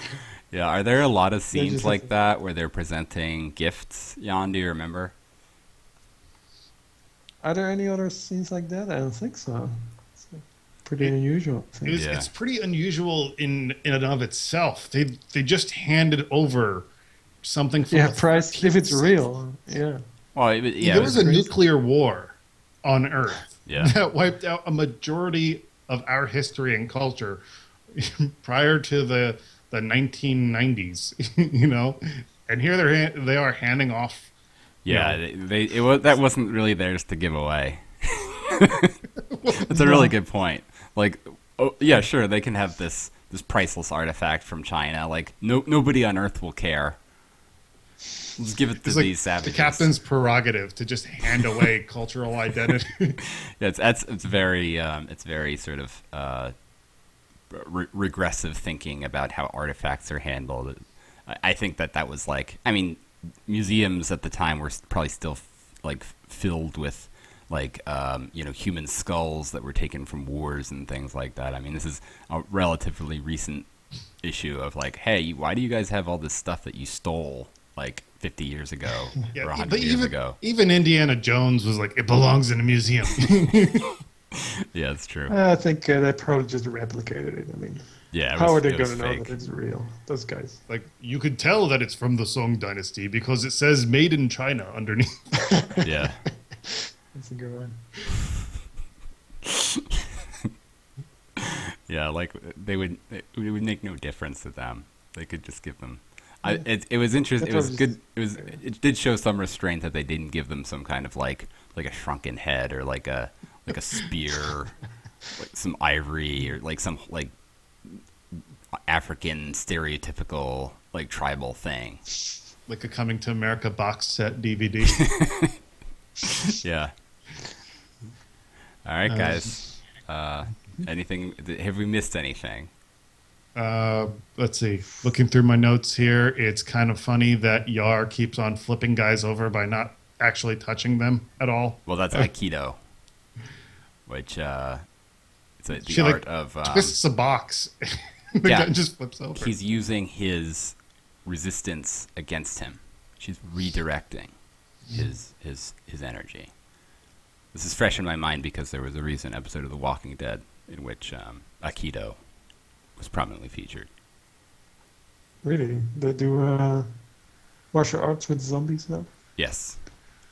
Yeah, are there a lot of scenes just- like that where they're presenting gifts? Jan, do you remember? Are there any other scenes like that? I don't think so. It's pretty unusual. I It think. was, Yeah. It's pretty unusual in in and of itself. They they just handed over something. From yeah, a price if it's real. Yeah. Well, it, yeah, it there was- was a nuclear war on Earth Yeah. that wiped out a majority of our history and culture prior to the the 1990s. you know, and here they're han- they are handing off. Yeah, they, they it was that wasn't really theirs to give away. That's a really good point. Like, oh yeah, sure, they can have this this priceless artifact from China. Like, no nobody on Earth will care. Let's give it to It's like these savages. the captain's prerogative to just hand away cultural identity. Yeah, it's that's it's very um, it's very sort of uh, re- regressive thinking about how artifacts are handled. I, I think that that was like I mean, museums at the time were s- probably still f- like filled with like um, you know human skulls that were taken from wars and things like that. I mean, this is a relatively recent issue of like, hey, why do you guys have all this stuff that you stole like 50 years ago Yeah, or 100 but years even ago? even Indiana Jones was like, it belongs in a museum. Yeah, it's true. Uh, I think uh, they probably just replicated it. I mean, Yeah, it how was- are they it was going to know fake. that it's real? Those guys. like you could tell that it's from the Song Dynasty because it says "Made in China" underneath. yeah. That's a good one. Yeah, like they would, it would make no difference to them. They could just give them. I, it, it was interesting. It That's was what I good. It was. It did show some restraint that they didn't give them some kind of like like a shrunken head or like a like a spear, like some ivory or like some like African stereotypical like tribal thing. like a coming to America box set DVD. Yeah. All right, guys. Uh, anything? Have we missed anything? uh, let's see. Looking through my notes here, it's kind of funny that Yar keeps on flipping guys over by not actually touching them at all. Well, that's Aikido, which uh, it's a, the She, like, art of um, Twists a box. the Yeah. guy just flips over. he's using his resistance against him. She's redirecting his his his energy. This is fresh in my mind because there was a recent episode of The Walking Dead in which um, Aikido was prominently featured. Really? They do uh, martial arts with zombies now? Yes.